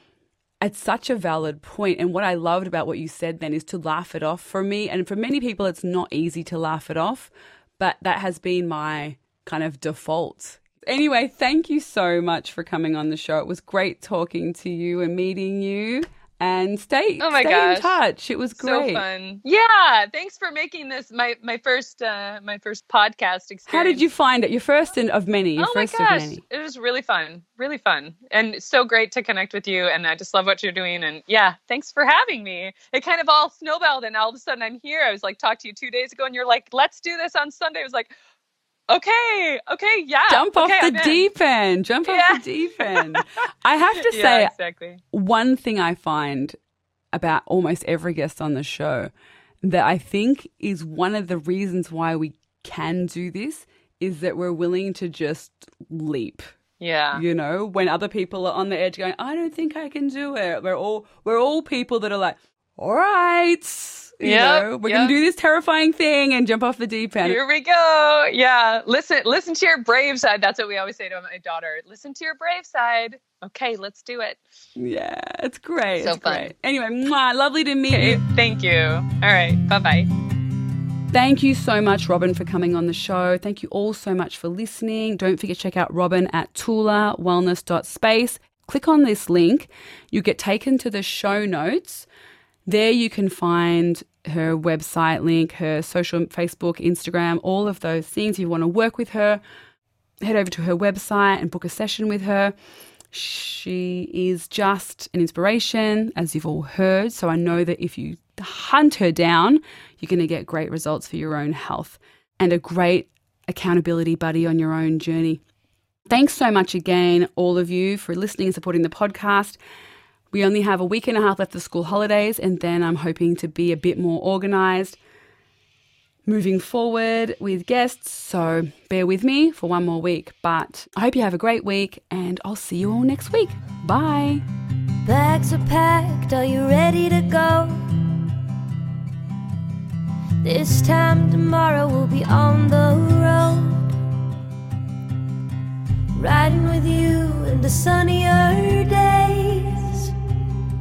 it's such a valid point and what i loved about what you said then is to laugh it off. For me and for many people it's not easy to laugh it off but that has been my kind of default. Anyway thank you so much for coming on the show. It was great talking to you and meeting you and stay oh my stay gosh. in touch. It was great. So fun. Yeah, thanks for making this my my first uh my first podcast experience. How did you find it? Your first in, of many. Your oh first my gosh, it was really fun. Really fun. And so great to connect with you and I just love what you're doing and yeah, thanks for having me. It kind of all snowballed and all of a sudden I'm here. I was like talked to you 2 days ago and you're like, "Let's do this on Sunday." I was like, okay, okay, yeah. Jump okay, off the deep end. Jump yeah. off the deep end. I have to say, yeah, exactly. one thing I find about almost every guest on the show that I think is one of the reasons why we can do this is that we're willing to just leap. Yeah. You know, when other people are on the edge going, I don't think I can do it. We're all we're all people that are like, all right know, we're yep. gonna do this terrifying thing and jump off the deep end. Here we go. Yeah, listen, listen to your brave side. That's what we always say to my daughter. Listen to your brave side. Okay, let's do it. Yeah, it's great. So it's fun. Great. Anyway, mwah, lovely to meet okay, you. Thank you. All right, bye bye. Thank you so much, Robyn, for coming on the show. Thank you all so much for listening. Don't forget to check out Robyn at tulawellness.space. Click on this link. You get taken to the show notes. There you can find her website link, her social Facebook, Instagram, all of those things. If you want to work with her, head over to her website and book a session with her. She is just an inspiration, as you've all heard. So I know that if you hunt her down, you're going to get great results for your own health and a great accountability buddy on your own journey. Thanks so much again, all of you, for listening and supporting the podcast. We only have a week and a half left of school holidays, and then I'm hoping to be a bit more organized moving forward with guests. So bear with me for one more week. But I hope you have a great week, and I'll see you all next week. Bye. Bags are packed, are you ready to go? This time tomorrow we'll be on the road. Riding with you in the sunnier days.